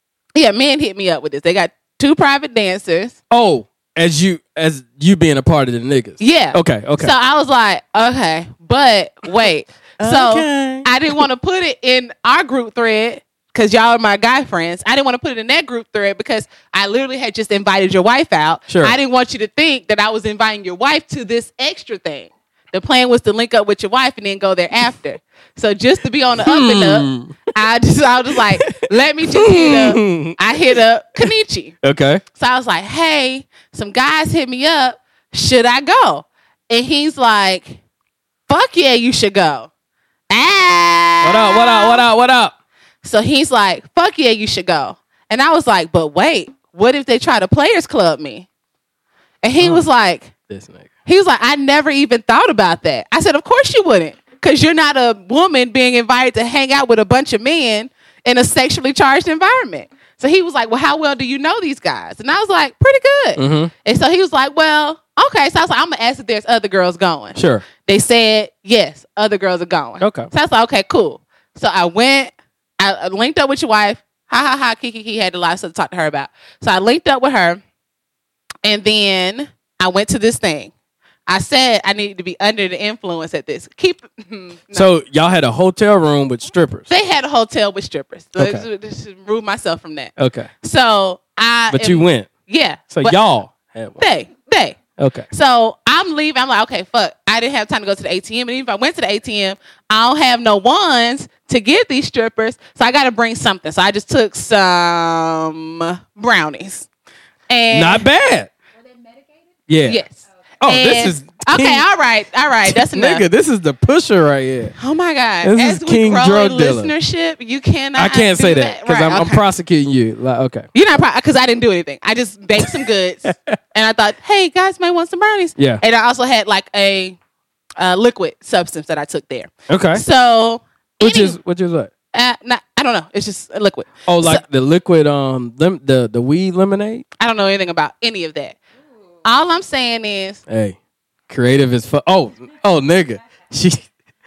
yeah, men hit me up with this. They got two private dancers. Oh, as you as you being a part of the niggas. Yeah. Okay. Okay. So I was like, okay, but wait. So Okay. I didn't want to put it in our group thread because y'all are my guy friends. I didn't want to put it in that group thread because I literally had just invited your wife out. Sure. I didn't want you to think that I was inviting your wife to this extra thing. The plan was to link up with your wife and then go there after. So just to be on the up and Hmm. up, I just I was just like, let me just hit up. I hit up Kanichi. Okay. So I was like, hey, some guys hit me up. Should I go? And he's like, fuck yeah, you should go. Ah. What up? What up? What up? What up? So he's like, fuck yeah, you should go. And I was like, but wait, what if they try to players club me? And he was like, This nigga. he was like, I never even thought about that. I said, Of course you wouldn't. Because you're not a woman being invited to hang out with a bunch of men in a sexually charged environment. So he was like, Well, how well do you know these guys? And I was like, Pretty good. Mhm. And so he was like, Well, okay. So I was like, I'm going to ask if there's other girls going. Sure. They said, Yes, other girls are going. Okay. So I was like, Okay, cool. So I went, I I linked up with your wife. Ha ha ha, Kiki Kiki had a lot of stuff to talk to her about. So I linked up with her. And then I went to this thing. I said I needed to be under the influence at this. Keep no. So y'all had a hotel room with strippers. they had a hotel with strippers. So Okay. okay. Just remove myself from that. Okay. So I But am- you went. Yeah. So but y'all had one. they they Okay. so I'm leaving. I'm like, okay, fuck. I didn't have time to go to the ATM. And even if I went to the ATM, I don't have no ones to give these strippers. So I got to bring something. So I just took some brownies. And Not bad. Yeah. Yes. Oh, And- this is Okay, all right, all right. That's enough. nigga. This is the pusher right here. Oh my God. This As is we King grow Drug in Dealer. listenership, you cannot. I can't do say that because Right, I'm, okay. I'm prosecuting you. Like, okay. You're not proud because I didn't do anything. I just baked some goods, and I thought, hey, guys might want some brownies. Yeah. And I also had like a uh, liquid substance that I took there. Okay. So, Which any- is which is what? uh, not, I don't know. It's just a liquid. Oh, like the liquid um lim- the the weed lemonade. I don't know anything about any of that. All I'm saying is Hey, creative is fu- oh oh nigga. She,